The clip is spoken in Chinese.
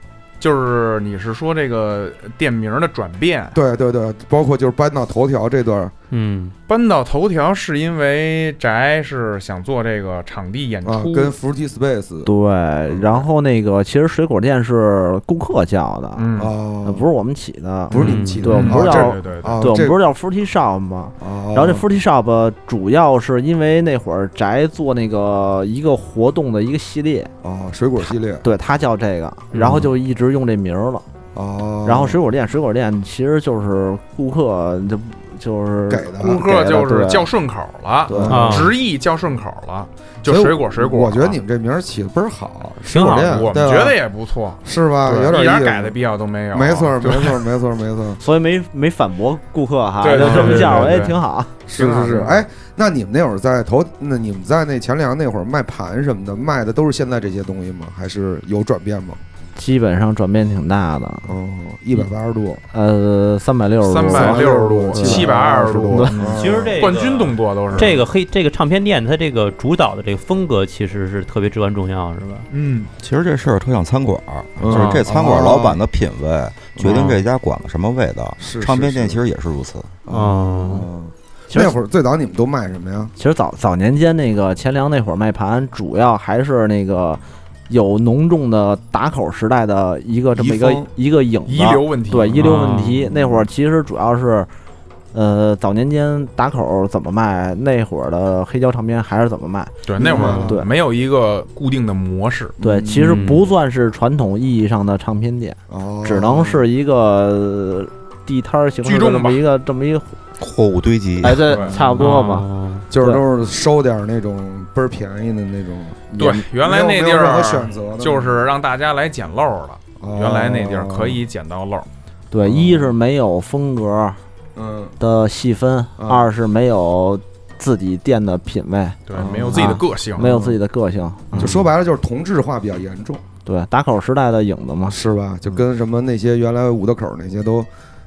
就是你是说这个店名的转变，对对对，包括就是搬到头条这段儿嗯，搬到头条是因为翟是想做这个场地演啊出，，跟 Fruity Space 对，然后那个其实水果店是顾客叫的，嗯，啊呃，不是我们起的。不是你们起的，对我们不是啊要这对对对，啊，对，我这们不是叫 Fruity Shop 吗？哦然后这 Fruity Shop 主要是因为那会儿宅做那个一个活动的一个系列，哦，水果系列对，他叫这个，然后就一直用这名儿了。嗯哦，然后水果店，水果店其实就是顾客就就是给的顾客给的就是对叫顺口了，对啊直译叫顺口了，就所以水果水果。我觉得你们这名儿起的倍儿好，挺好水果啊店我们对吧觉得也不错，是吧？对有一点意点思改的必要都没有，没错儿，对没错儿，没错儿，没错儿， 所以没没反驳顾客哈，对就对这么对叫，对哎，对挺好。是挺好是是。的哎，那你们那会儿在头，那你们在那前凉那会儿卖盘什么的，卖的都是现在这些东西吗？还是有转变吗？基本上转变挺大的，嗯，一百八十度，呃，三百六十三度，嗯百六十度、对七百二十度，嗯其实这个冠军动作都是这个黑这个唱片店，它这个主导的这个风格其实是特别至关重要，是吧？嗯，其实这事儿特像餐馆儿，嗯就是这餐馆老板的品味决定这家馆子什么味道。嗯是唱片店其实，实也是如此。嗯，嗯，其实那会儿最早你们都卖什么呀？其实早早年间那个钱粮那会儿卖盘，主要还是那个有浓重的打口时代的一个这么一个遗风一个影子，遗留问题，啊对遗留问题。啊那会儿其实主要是，呃，早年间打口怎么卖，那会儿的黑胶唱片还是怎么卖。嗯对，那嗯会儿对没有一个固定的模式，对，其实嗯不算是传统意义上的唱片店，哦，只能是一个呃地摊儿形式聚的众这么吧一个这么一个，货物堆积，哎，对，对差不多哦吧。啊就是都是收点儿那种倍儿便宜的那种，对，原来那没地有任何选儿择的就是让大家来捡漏儿了，哦原来那地儿可，以捡到漏儿，对，一是没有风格嗯，的细分，嗯二是没有自己店的品味，对哦，没有自己的个性，没有自己的个性。嗯就说白了就是同质化比较严重，对打口时代的影子嘛，是吧？就跟什么那些原来五道口那些都